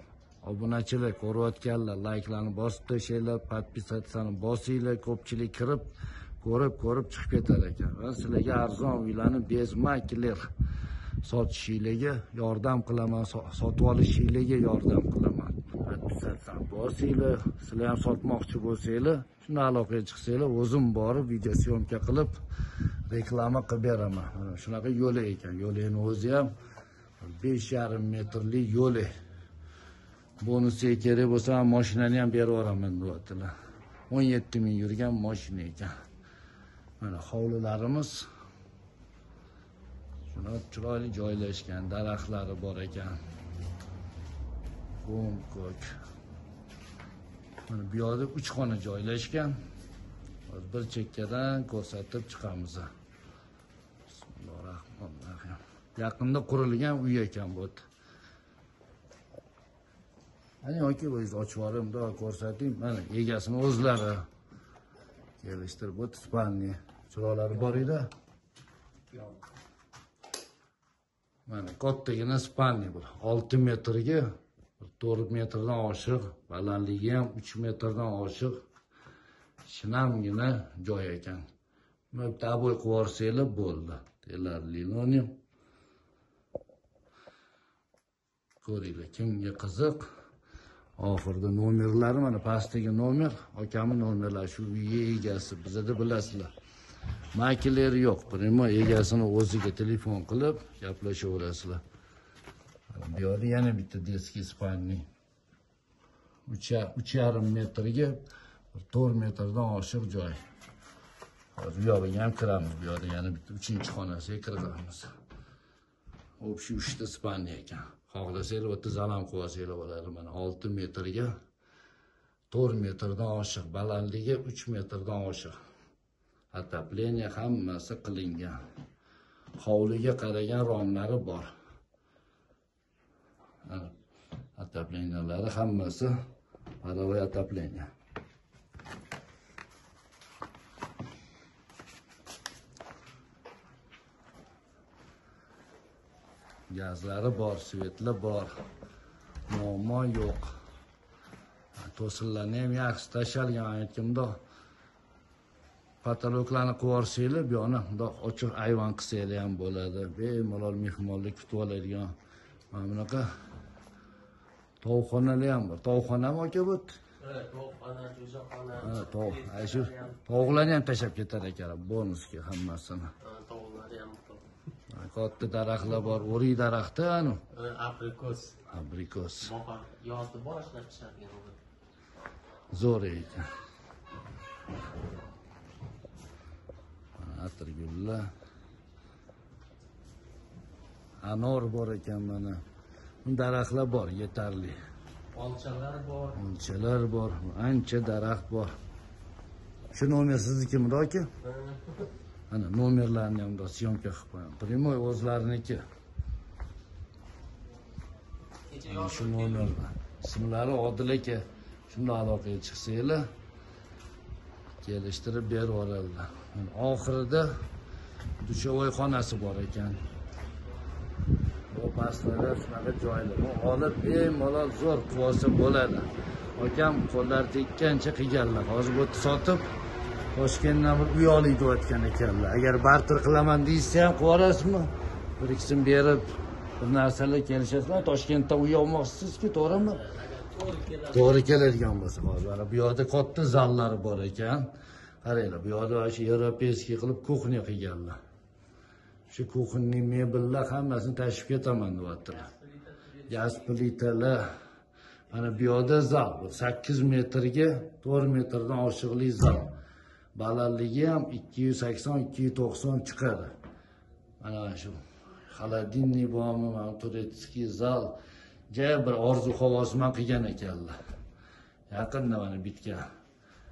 Obunachilar ko'rayotganlar layklarni bosib tashlanglar подписаться bosinglar ko'pchilik kirib ko'rib ko'rib chiqib ketar ekan. Va sizlarga arzon uylarni bezmakler sotishinglarga yordam qilaman sotib olishinglarga yordam qilaman. Подписаться bosinglar sizlar ham sotmoqchi bo'lsanglar shuni aloqaga chiqsanglar o'zim borib video syomka qilib reklama qilib beraman. Mana shunaqa yo'li ekan. Yo'lini o'zi ham besh yarim metrli yo'li. Bonusiga kerak bo'lsa moshinani ham berib yuboraman deyaptilar. O'n yetti ming yurgan moshina ekan. Mana hovlilarimiz. Shunaqa chiroyli joylashgan daraxtlari bor ekan. Ko'm ko'k. Mana bu yoqda uch xona joylashgan. Bir chekkadan ko'rsatib chiqamiz. Bismillohi rohmanir rohim yaqinda qurilgan uy ekan bu. yerda mana yoki o'zingiz ochib yuboring bundoq ko'rsating mana egasini o'zlari kelishtirib o'tdi spalni chiroqlari bor edi mana kattagina spalni bu. Olti metrga to'rt metrdan oshiq balandligi ham uch metrdan oshiq shinamgina joy ekan. Bitta обой qilib yuborsanglar bo'ldi telar linoleum ko'ringlar kimga qiziq? Oxirida nomerlari mana pastdagi nomer akamni nomerlari shu uyni egasi bizada bilasizlar. Makileri yo'q прямой egasini o'ziga telefon qilib gaplashaverasizlar. Bu yoqda yana bitta детский спальный uch yarim metrga to'rt metrdan oshiq joy. Hozir bu yog'iga ham kiramiz bu yoqda yana bitta uchinchi xonasiga kiramiz общий uchta spalniya ekan. Xohlasanglar u yerda zalam qilib olsanglar bo'ladi mana olti metrga to'rt metrdan oshiq balandligi uch metrdan oshiq. Отопление hammasi qilingan. Hovliga qaragan romlari bor. Ana, отоплениялari hammasi паровой отопление gazlari bor svetli bor. Muammo yo'q. To'sinlarni ham yaxshi tashalgan aytgimdoq patologlarni qilib yuborsanglar bu yoqni bundoq ochiq ayvon qilsanglar ham bo'ladi. Bemalol mehmonlar kutib oladigan. Mana bunaqa tovuqxonalar ham bor. Tovuqxonami aka bu. Tovuqxona, jo'jaxona. tovuq. Shu tovuqlarni ham tashlab ketar ekan bonusga hammasini. Tovuqlari ham. Katta daraxtlar bor o'rik daraxti anu. Aprikos. abrikos yozda boshlab o'g'il. zo'r ekan. Atirgullar anor bor ekan mana. Daraxtlar bor yetarli. Olchalar bor. unchalar bor ancha daraxt bor. Shu nomer siznikimi aka ana nomerlarni ham bundoq syomka qilib qo'yaman прямой o'zlariniki Mana shu nomerlar. Ismlari odil aka shundoq aloqaga chiqsanglar kelishtirib berib yuboradilar. Oxirida dushovoy xonasi bor ekan. Bu pastlarda shunaqa joylar olib bemalol zo'r qilib olsa bo'ladi. Akam qo'llari tekkancha qilganlar hozir bu yerda sotib toshkentdan bir uy oling deyotgan ekanlar. Agar barter qilaman deyishsa ham qilib yuborasizmi? Bir ikkisini berib bir narsalar kelishasizlar toshkentdan uy olmoqchisizku to'g'rimi? To'g'ri keladigan bo'lsa hozir mana bu yoqda katta zallar bor ekan. Qaranglar bu yoqda mana shu yevropeyskiy qilib kuxня qilganlar. Shu kuxonning mebellar hammasini tashib ketaman deyaptilar. Gaz plitalar. Mana bu yoqda zal bu sakkiz metrga to'rt metrdan oshiqli zal. Balandligi ham ikki yuz sakson ikki yuz to'qson chiqadi. Mana shu холодильный bormi mana turetskiy zal jaya bir orzu havosiman qilgan ekanlar. Yaqinda mana bitgan